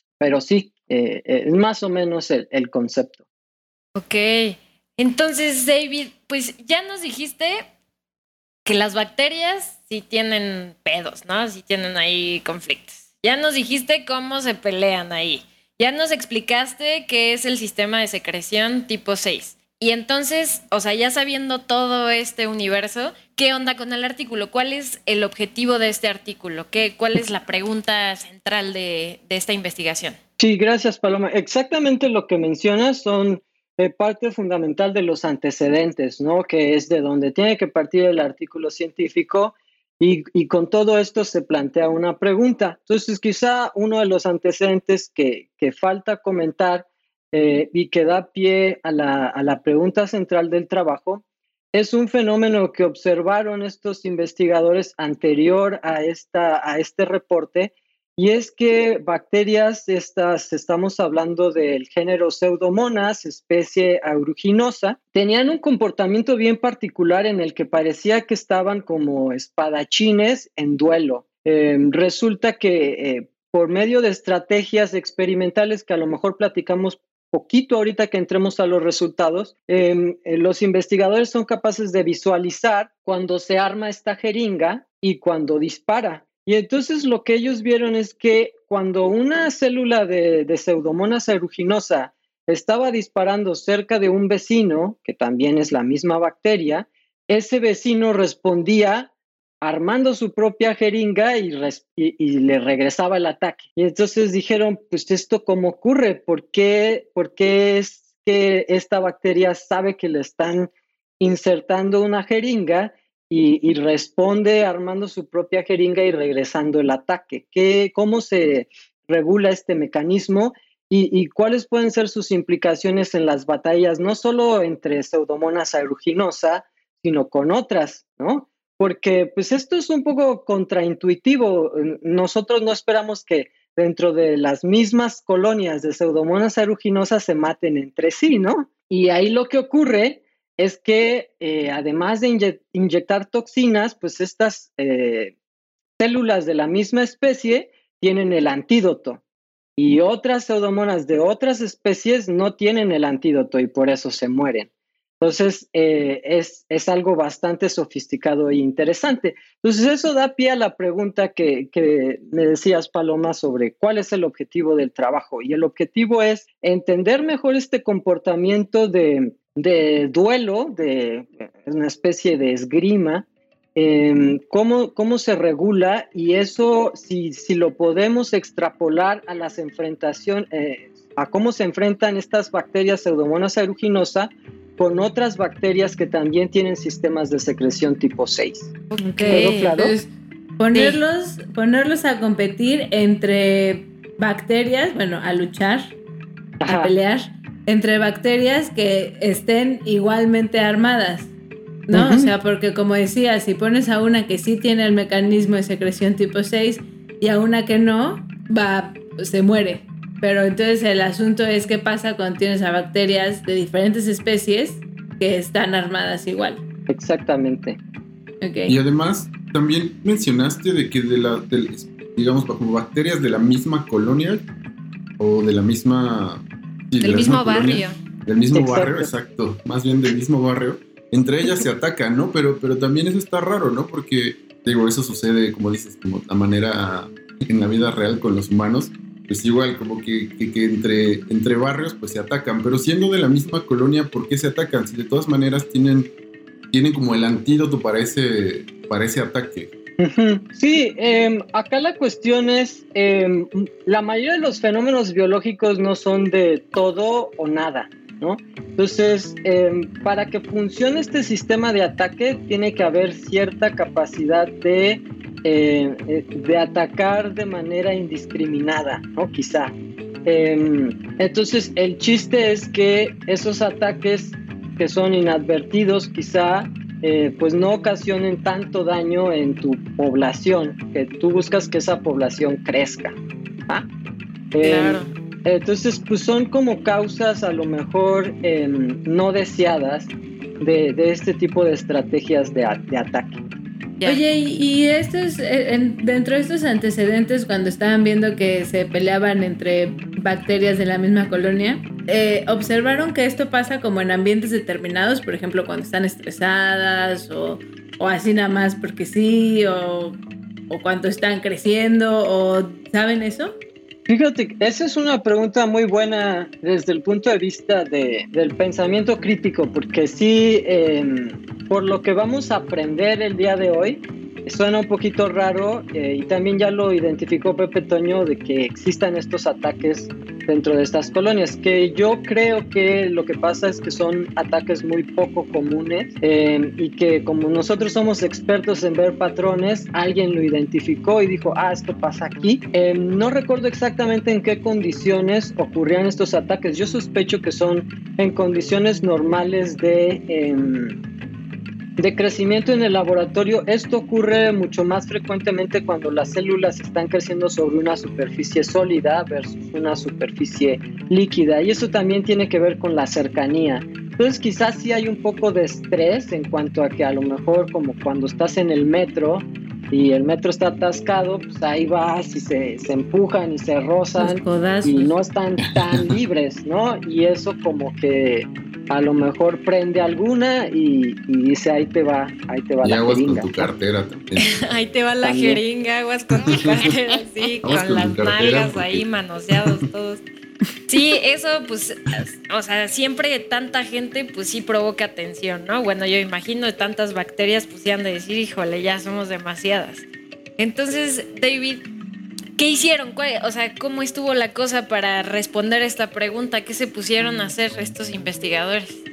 pero sí, eh, eh, es más o menos el, concepto. Ok, entonces David, pues ya nos dijiste que las bacterias sí tienen pedos, ¿no? Sí tienen ahí conflictos. Ya nos dijiste cómo se pelean ahí. Ya nos explicaste qué es el sistema de secreción tipo 6. Y entonces, o sea, ya sabiendo todo este universo, ¿qué onda con el artículo? ¿Cuál es el objetivo de este artículo? ¿Qué, ¿Cuál es la pregunta central de, esta investigación? Sí, gracias, Paloma. Exactamente lo que mencionas son eh, parte fundamental de los antecedentes, ¿no? Que es de donde tiene que partir el artículo científico y, y, con todo esto se plantea una pregunta. Entonces, quizá uno de los antecedentes que falta comentar eh, y que da pie a la, a la pregunta central del trabajo es un fenómeno que observaron estos investigadores anterior a, esta, a este reporte y es que bacterias, estas, estamos hablando del género Pseudomonas, especie aeruginosa, tenían un comportamiento bien particular en el que parecía que estaban como espadachines en duelo. Em, resulta que eh, por medio de estrategias experimentales que a lo mejor platicamos poquito ahorita que entremos a los resultados, em, eh, los investigadores son capaces de visualizar cuando se arma esta jeringa y cuando dispara. Y entonces lo que ellos vieron es que cuando una célula de, de pseudomonas aeruginosa estaba disparando cerca de un vecino, que también es la misma bacteria, ese vecino respondía armando su propia jeringa y, y, le regresaba el ataque. Y entonces dijeron, pues esto cómo ocurre, ¿por qué, ¿por qué es que esta bacteria sabe que le están insertando una jeringa y, responde armando su propia jeringa y regresando el ataque. ¿Qué, ¿Cómo se regula este mecanismo y, cuáles pueden ser sus implicaciones en las batallas, no solo entre Pseudomonas aeruginosa, sino con otras, ¿no? Porque pues esto es un poco contraintuitivo. Nosotros no esperamos que dentro de las mismas colonias de Pseudomonas aeruginosa se maten entre sí, ¿no? Y ahí lo que ocurre es que eh, además de inyectar toxinas, pues estas eh, células de la misma especie tienen el antídoto y otras pseudomonas de otras especies no tienen el antídoto y por eso se mueren. Entonces, eh, es, es, algo bastante sofisticado e interesante. Entonces, eso da pie a la pregunta que, que, me decías, Paloma, sobre cuál es el objetivo del trabajo. Y el objetivo es entender mejor este comportamiento de, de duelo, de una especie de esgrima, em, cómo, cómo, se regula y eso, si, si lo podemos extrapolar a las enfrentaciones, eh, a cómo se enfrentan estas bacterias pseudomonas aeruginosa con otras bacterias que también tienen sistemas de secreción tipo 6. Okay. claro? ponerlos, ponerlos a competir entre bacterias, bueno, a luchar, a pelear entre bacterias que estén igualmente armadas, ¿no? O sea, porque como decía, si pones a una que sí tiene el mecanismo de secreción tipo 6 y a una que no, va, se muere. Pero entonces el asunto es qué pasa cuando tienes a bacterias de diferentes especies que están armadas igual. Exactamente. Okay. Y además, también mencionaste de que de la, digamos, como bacterias de la misma colonia o de la misma del mismo barrio. Del mismo barrio, exacto. Más bien del mismo barrio. Entre ellas se atacan, ¿no? Pero, pero también eso está raro, ¿no? Porque, digo, eso sucede, como dices, como a manera en la vida real con los humanos. Pues igual, como que, que, entre, entre barrios pues se atacan. Pero siendo de la misma colonia, ¿por qué se atacan? Si de todas maneras tienen, tienen como el antídoto para ese, para ese ataque. Sí, em, acá la cuestión es, em, la mayoría de los fenómenos biológicos no son de todo o nada, ¿no? Entonces, em, para que funcione este sistema de ataque, tiene que haber cierta capacidad de, eh, de atacar de manera indiscriminada, ¿no? Quizá. entonces, el chiste es que esos ataques que son inadvertidos, quizá eh, pues no ocasionen tanto daño en tu población, que tú buscas que esa población crezca. ¿ah? Claro. entonces, pues son como causas a lo mejor em, no deseadas de, este tipo de estrategias de, de ataque. Oye, y, estos, eh, dentro de estos antecedentes, cuando estaban viendo que se peleaban entre bacterias de la misma colonia, eh, observaron que esto pasa como en ambientes determinados, por ejemplo, cuando están estresadas o, o así nada más porque sí, o, o cuando están creciendo, o ¿saben eso? Fíjate, esa es una pregunta muy buena desde el punto de vista de, del pensamiento crítico, porque sí, em, por lo que vamos a aprender el día de hoy, suena un poquito raro eh, y también ya lo identificó Pepe Toño de que existan estos ataques dentro de estas colonias, que yo creo que lo que pasa es que son ataques muy poco comunes eh, y que como nosotros somos expertos en ver patrones, alguien lo identificó y dijo, ah, esto pasa aquí. Eh, no recuerdo exactamente en qué condiciones ocurrían estos ataques. Yo sospecho que son en condiciones normales de... De crecimiento en el laboratorio, esto ocurre mucho más frecuentemente cuando las células están creciendo sobre una superficie sólida versus una superficie líquida y eso también tiene que ver con la cercanía. Entonces quizás sí hay un poco de estrés en cuanto a que a lo mejor como cuando estás en el metro y el metro está atascado, pues ahí vas y se, se empujan y se rozan y no están tan libres, ¿no? Y eso como que a lo mejor prende alguna y, dice ahí te va, ahí te va y la aguas jeringa. con tu cartera también. ahí te va la jeringa, aguas con tu cartera, sí, con, las nalgas ahí manoseados todos. Sí, eso pues, o sea, siempre tanta gente pues sí provoca tensión, ¿no? Bueno, yo imagino tantas bacterias pues han de decir, híjole, ya somos demasiadas. Entonces, David, ¿Qué hicieron? O sea, ¿cómo estuvo la cosa para responder esta pregunta? ¿Qué se pusieron a hacer estos investigadores?